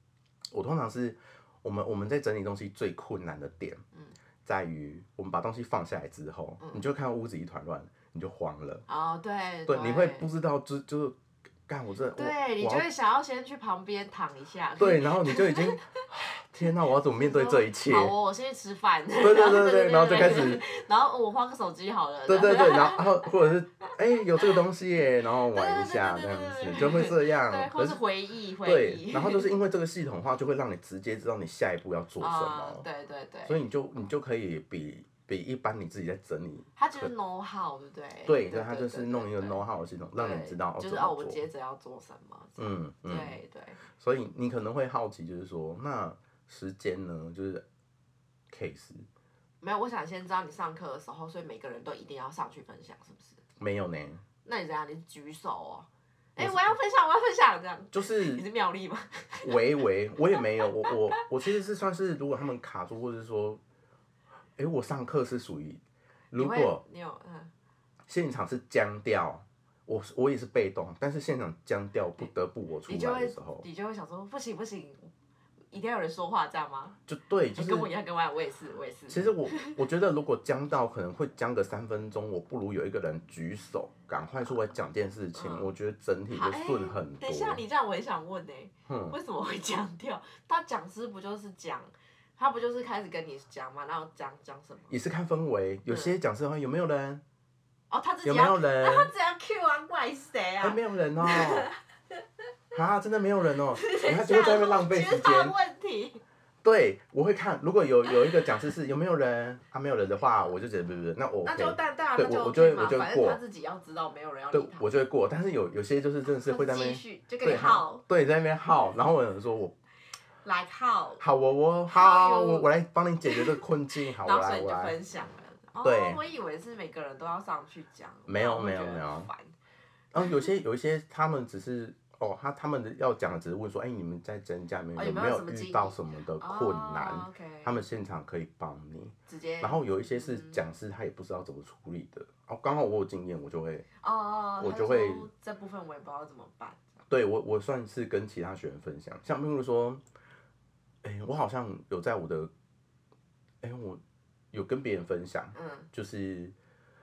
我通常是我们我们在整理东西最困难的点，嗯在于我们把东西放下来之后，你就看到屋子一团乱，你就慌了，哦对对，你会不知道就就是干我这我对，你我就要会想要先去旁边躺一下。 对，然后你就已经啊天哪、我要怎么面对这一切？好哦，我先去吃饭。对 对对对对，然后就开始，然后我换个手机好啊了。对对对，然后或者是哎、有这个东西耶，然后玩一下这对样对对对对子，对就会这样对，。或可是回忆回对，忆。然后就是因为这个系统化，就会让你直接知道你下一步要做什啊么，对对对，所以你就你就可以比比一般你自己在整理，他就是 know how，对不哎对？对，那它就是弄一个对 know how 的系统，让你对知道就是怎么哦，我做接着要做什么。嗯嗯，对对，所以你可能会好奇，就是说那时间呢，就是 case 没有，我想先知道你上课的时候，所以每个人都一定要上去分享，是不是？没有呢，那你怎样？你举手哦。哎，我要分享，我要分享，这样。就是 你是妙丽吗？微微，我也没有，我我我其实是算是，如果他们卡住，或者是说，哎、我上课是属于，如你会果你有嗯，现场是僵掉，我我也是被动，但是现场僵掉不得不我出你就来的会时候，你就会想说不行不行，一定要有人说话，这样吗？就对，就哎是跟我一样，跟我一样，我也是，我也是。其实我 我觉得如果僵到可能会僵个三分钟，我不如有一个人举手，赶快出来讲件事情，嗯我觉得整体好就顺很多哎等一。下，你这样我也想问呢、嗯为什么会讲掉？他讲师不就是讲，他不就是开始跟你讲嘛，然后讲讲什么？也是看氛围，有些讲师的话有没有人，哦，他自己有没有要，人那， 他自己要 Q 啊，怪谁还啊没？有人 哦、啊，真的没有人哦、你等一看就下会在那边浪费我觉时得他间的。问题，对，我会看。如果有有一个讲师是有没有人，他、啊、没有人的话，我就觉得不不不，那我那 OK，就淡淡，对那就我我 OK 就会嘛，我就会反正过他自己要知道没有人要对理他，我就会过。但是有有些就是真的是会在那继边续就跟你对耗，对在那边耗，然后我有人说我来耗，好我我好好哟我我来帮你解决这个困境，好然我后所来以你我就来分。享了。对哦，我以为是每个人都要上去讲，没有然后我没有觉得没有很烦然后有些有一些他们只是哦他他们的要讲的只是问说，哎、你们在增加没有、哦有有没有没什有么经遇历到什么的困难？哦 OK，他们现场可以帮你，直接，然后有一些是嗯讲师他也不知道怎么处理的，哦，刚好我有经验，我就会哦哦，哦我他就会说这部分我也不知道怎么办。对我，我算是跟其他学员分享，像譬如说，哎、我好像有在我的，哎、我有跟别人分享，嗯，就是